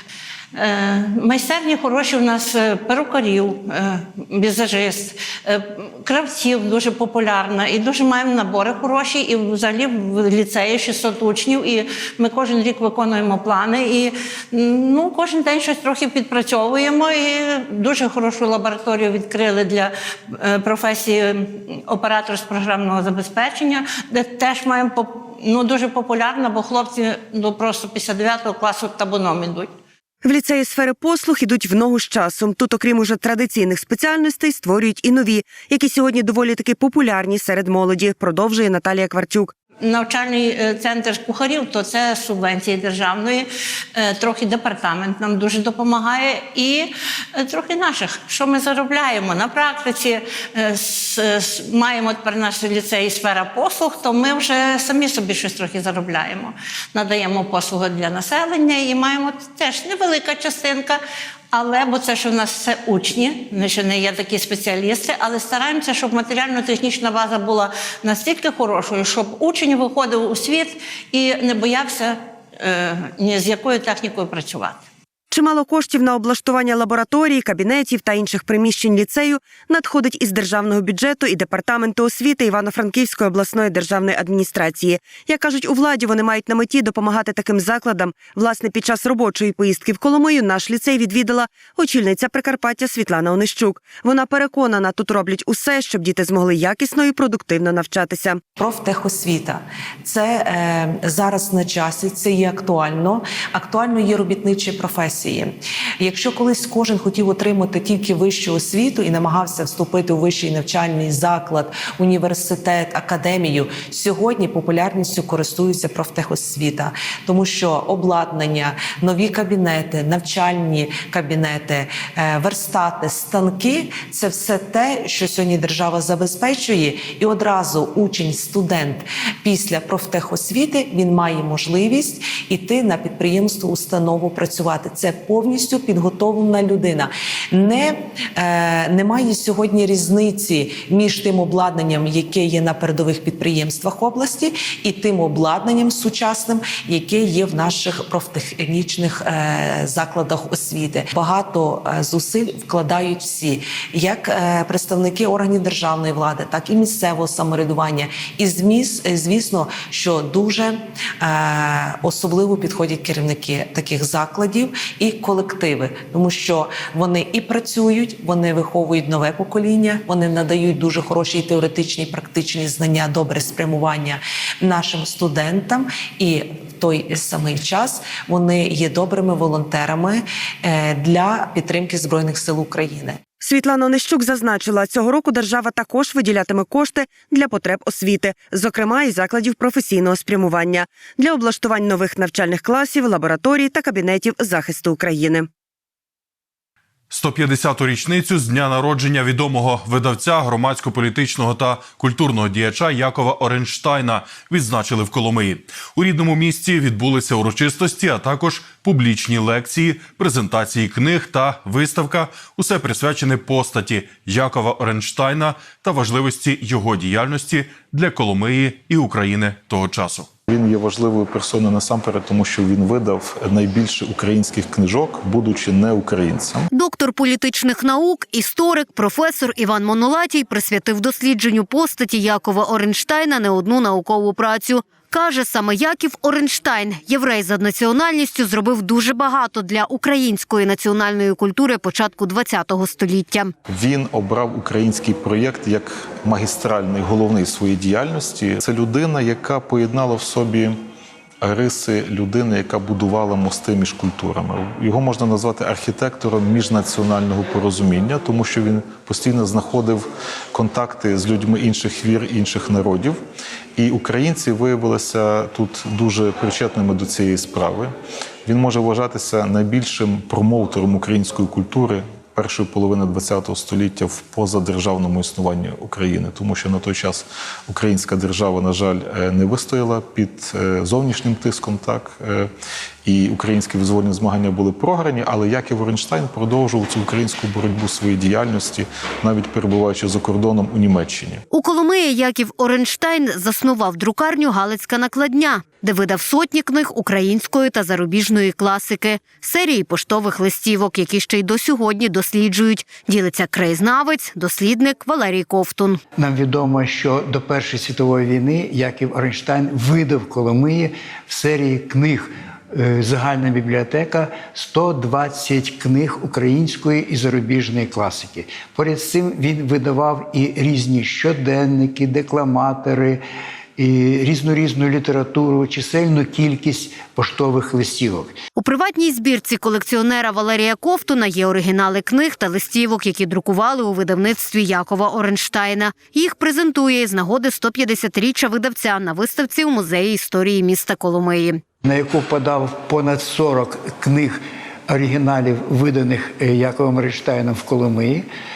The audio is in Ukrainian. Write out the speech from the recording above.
Е, Майстерні хороші у нас е, перукарів, візажист, е, кравців дуже популярна. І дуже маємо набори хороші. І взагалі в ліцеї 600 учнів. І ми кожен рік виконуємо плани. І ну, кожен день щось трохи підпрацьовуємо. І дуже хорошу лабораторію відкрили для професії оператор з програмного забезпечення, де теж маємо ну, дуже популярна, бо хлопці ну, просто після 9 класу табуном ідуть. В ліцеї сфери послуг ідуть в ногу з часом. Тут, окрім уже традиційних спеціальностей, створюють і нові, які сьогодні доволі таки популярні серед молоді. Продовжує Наталія Кварчук. Навчальний е, центр кухарів, то це субвенції державної, е, трохи департамент нам дуже допомагає, і е, трохи наших. Що ми заробляємо на практиці, маємо тепер наш ліцей сфера послуг, то ми вже самі собі щось трохи заробляємо. Надаємо послуги для населення і маємо теж невелика частинка. Але бо це ж у нас все учні, ми ще не є такі спеціалісти, але стараємося, щоб матеріально-технічна база була настільки хорошою, щоб учень виходив у світ і не боявся е, ні з якою технікою працювати. Чимало коштів на облаштування лабораторій, кабінетів та інших приміщень ліцею надходить із державного бюджету і департаменту освіти Івано-Франківської обласної державної адміністрації. Як кажуть у владі, вони мають на меті допомагати таким закладам. Власне, під час робочої поїздки в Коломию наш ліцей відвідала очільниця Прикарпаття Світлана Онищук. Вона переконана, тут роблять усе, щоб діти змогли якісно і продуктивно навчатися. Профтехосвіта це е, зараз на часі, це є актуально. Актуально є робітничі професії. Якщо колись кожен хотів отримати тільки вищу освіту і намагався вступити у вищий навчальний заклад, університет, академію, сьогодні популярністю користується профтехосвіта, тому що обладнання, нові кабінети, навчальні кабінети, е, верстати, станки це все те, що сьогодні держава забезпечує, і одразу учень, студент після профтехосвіти він має можливість іти на підприємство, установу працювати. Це повністю підготовлена людина. Не, е, немає сьогодні різниці між тим обладнанням, яке є на передових підприємствах області, і тим обладнанням сучасним, яке є в наших профтехнічних е, закладах освіти. Багато е, зусиль вкладають всі, як е, представники органів державної влади, так і місцевого самоврядування. І зміс, звісно, що дуже е, особливо підходять керівники таких закладів і колективи, тому що вони і працюють, вони виховують нове покоління, вони надають дуже хороші теоретичні, практичні знання, добре спрямування нашим студентам, і в той самий час вони є добрими волонтерами е, для підтримки збройних сил України. Світлана Онищук зазначила, цього року держава також виділятиме кошти для потреб освіти, зокрема і закладів професійного спрямування для облаштувань нових навчальних класів, лабораторій та кабінетів захисту України. 150-ту річницю з дня народження відомого видавця громадсько-політичного та культурного діяча Якова Оренштайна відзначили в Коломиї. У рідному місті відбулися урочистості, а також публічні лекції, презентації книг та виставка. Усе присвячене постаті Якова Оренштайна та важливості його діяльності для Коломиї і України того часу. Він є важливою персоною насамперед, тому що він видав найбільше українських книжок, будучи не українцем. Доктор політичних наук, історик, професор Іван Монолатій присвятив дослідженню постаті Якова Оренштайна не одну наукову працю. Каже, саме Яків Оренштайн, єврей за національністю, зробив дуже багато для української національної культури початку ХХ століття. Він обрав український проєкт як магістральний головний своїй діяльності. Це людина, яка поєднала в собі риси людини, яка будувала мости між культурами. Його можна назвати архітектором міжнаціонального порозуміння, тому що він постійно знаходив контакти з людьми інших вір, інших народів. І українці виявилися тут дуже причетними до цієї справи. Він може вважатися найбільшим промоутером української культури першої половини ХХ століття в позадержавному існуванні України, тому що на той час українська держава, на жаль, е, не вистояла під е, зовнішнім тиском, так е, і українські визвольні змагання були програні. Але Яків Оренштайн продовжував цю українську боротьбу своєї діяльності, навіть перебуваючи за кордоном у Німеччині. У Коломиї Яків Оренштайн заснував друкарню Галицька накладня, де видав сотні книг української та зарубіжної класики, серії поштових листівок, які ще й до сьогодні досліджують. Ділиться краєзнавець, дослідник Валерій Ковтун. Нам відомо, що до Першої світової війни Яків Оренштайн видав Коломиї в серії книг. е, Загальна бібліотека 120 книг української і зарубіжної класики. Поряд з цим він видавав і різні щоденники, декламатори, і різну різну літературу, чисельну кількість поштових листівок. У приватній збірці колекціонера Валерія Ковтуна є оригінали книг та листівок, які друкували у видавництві Якова Оренштайна. Їх презентує з нагоди 150-річчя видавця на виставці у музеї історії міста Коломиї. на яку подав понад 40 книг оригіналів, виданих е, Яковом Рейштайном в Коломиї.